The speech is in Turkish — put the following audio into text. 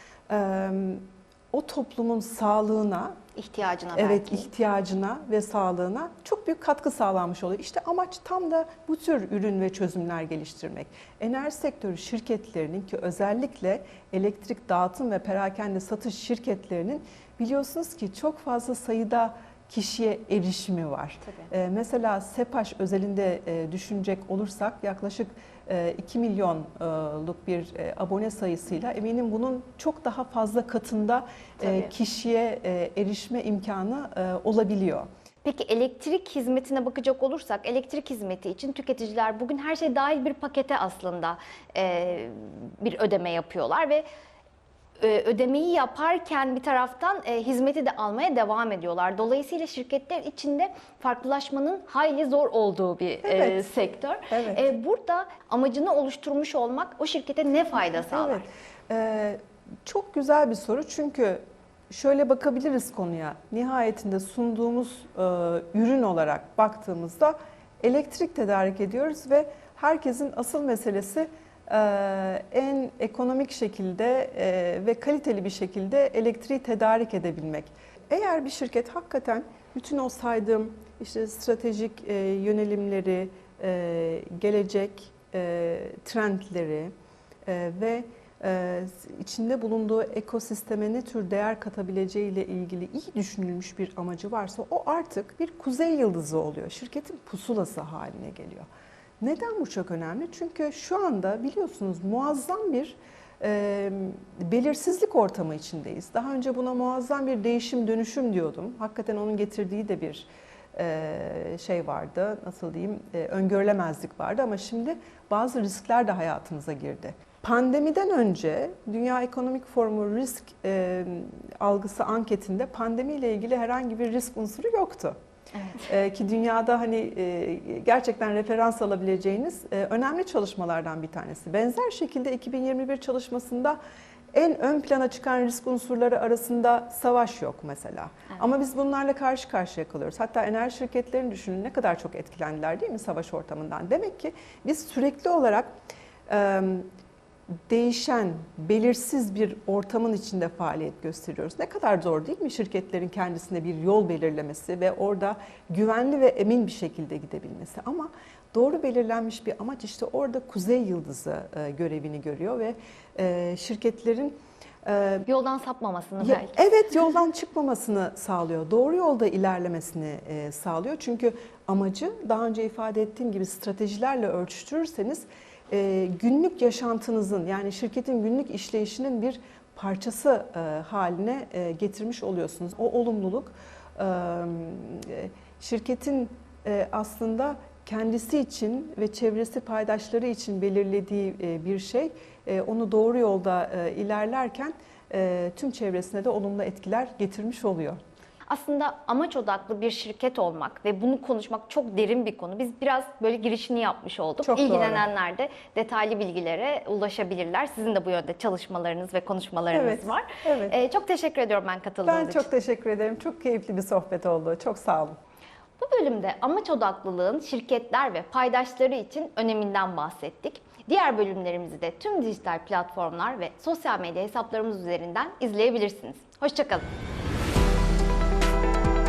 e, o toplumun sağlığına, ihtiyacına evet belki. ihtiyacına ve sağlığına çok büyük katkı sağlanmış oluyor. İşte amaç tam da bu tür ürün ve çözümler geliştirmek. Enerji sektörü şirketlerinin ki özellikle elektrik dağıtım ve perakende satış şirketlerinin biliyorsunuz ki çok fazla sayıda kişiye erişimi var. Tabii. Ee, mesela SEPAŞ özelinde e, düşünecek olursak yaklaşık e, 2 milyonluk bir e, abone sayısıyla eminim bunun çok daha fazla katında e, Tabii. kişiye e, erişme imkanı e, olabiliyor. Peki elektrik hizmetine bakacak olursak elektrik hizmeti için tüketiciler bugün her şey dahil bir pakete aslında e, bir ödeme yapıyorlar ve e, ödemeyi yaparken bir taraftan e, hizmeti de almaya devam ediyorlar. Dolayısıyla şirketler içinde farklılaşmanın hayli zor olduğu bir e, Evet. sektör. Evet. E, burada amacını oluşturmuş olmak o şirkete ne fayda sağlar? Evet. Ee, çok güzel bir soru çünkü şöyle bakabiliriz konuya. Nihayetinde sunduğumuz e, ürün olarak baktığımızda elektrik tedarik ediyoruz ve herkesin asıl meselesi e, en ekonomik şekilde e, ve kaliteli bir şekilde elektriği tedarik edebilmek. Eğer bir şirket hakikaten bütün o saydığım işte stratejik e, yönelimleri, e, gelecek trendleri, ee, ve içinde bulunduğu ekosisteme ne tür değer katabileceği ile ilgili iyi düşünülmüş bir amacı varsa o artık bir kuzey yıldızı oluyor. Şirketin pusulası haline geliyor. Neden bu çok önemli? Çünkü şu anda biliyorsunuz muazzam bir e, belirsizlik ortamı içindeyiz. Daha önce buna muazzam bir değişim dönüşüm diyordum. Hakikaten onun getirdiği de bir e, şey vardı, nasıl diyeyim, e, öngörülemezlik vardı ama şimdi bazı riskler de hayatımıza girdi. Pandemiden önce Dünya Ekonomik Forumu risk e, algısı anketinde pandemiyle ilgili herhangi bir risk unsuru yoktu. E, ki dünyada hani e, gerçekten referans alabileceğiniz e, önemli çalışmalardan bir tanesi. Benzer şekilde 2021 çalışmasında en ön plana çıkan risk unsurları arasında savaş yok mesela. Ama biz bunlarla karşı karşıya kalıyoruz. Hatta enerji şirketlerini düşünün ne kadar çok etkilendiler değil mi savaş ortamından. Demek ki biz sürekli olarak değişen, belirsiz bir ortamın içinde faaliyet gösteriyoruz. Ne kadar zor değil mi şirketlerin kendisine bir yol belirlemesi ve orada güvenli ve emin bir şekilde gidebilmesi. Ama doğru belirlenmiş bir amaç işte orada kuzey yıldızı e, görevini görüyor ve e, şirketlerin e, Yoldan sapmamasını ya- belki. Evet yoldan çıkmamasını sağlıyor. Doğru yolda ilerlemesini sağlıyor. Çünkü amacı daha önce ifade ettiğim gibi stratejilerle ölçtürürseniz e, günlük yaşantınızın yani şirketin günlük işleyişinin bir parçası e, haline e, getirmiş oluyorsunuz. O olumluluk e, şirketin e, aslında kendisi için ve çevresi paydaşları için belirlediği e, bir şey. E, Onu doğru yolda e, ilerlerken e, tüm çevresine de olumlu etkiler getirmiş oluyor. Aslında amaç odaklı bir şirket olmak ve bunu konuşmak çok derin bir konu. Biz biraz böyle girişini yapmış olduk. Çok doğru. İlgilenenler de detaylı bilgilere ulaşabilirler. Sizin de bu yönde çalışmalarınız ve konuşmalarınız Evet, var. evet. Ee, çok teşekkür ediyorum ben katıldığınız Ben için. çok teşekkür ederim. Çok keyifli bir sohbet oldu. Çok sağ olun. Bu bölümde amaç odaklılığın şirketler ve paydaşları için öneminden bahsettik. Diğer bölümlerimizi de tüm dijital platformlar ve sosyal medya hesaplarımız üzerinden izleyebilirsiniz. Hoşçakalın.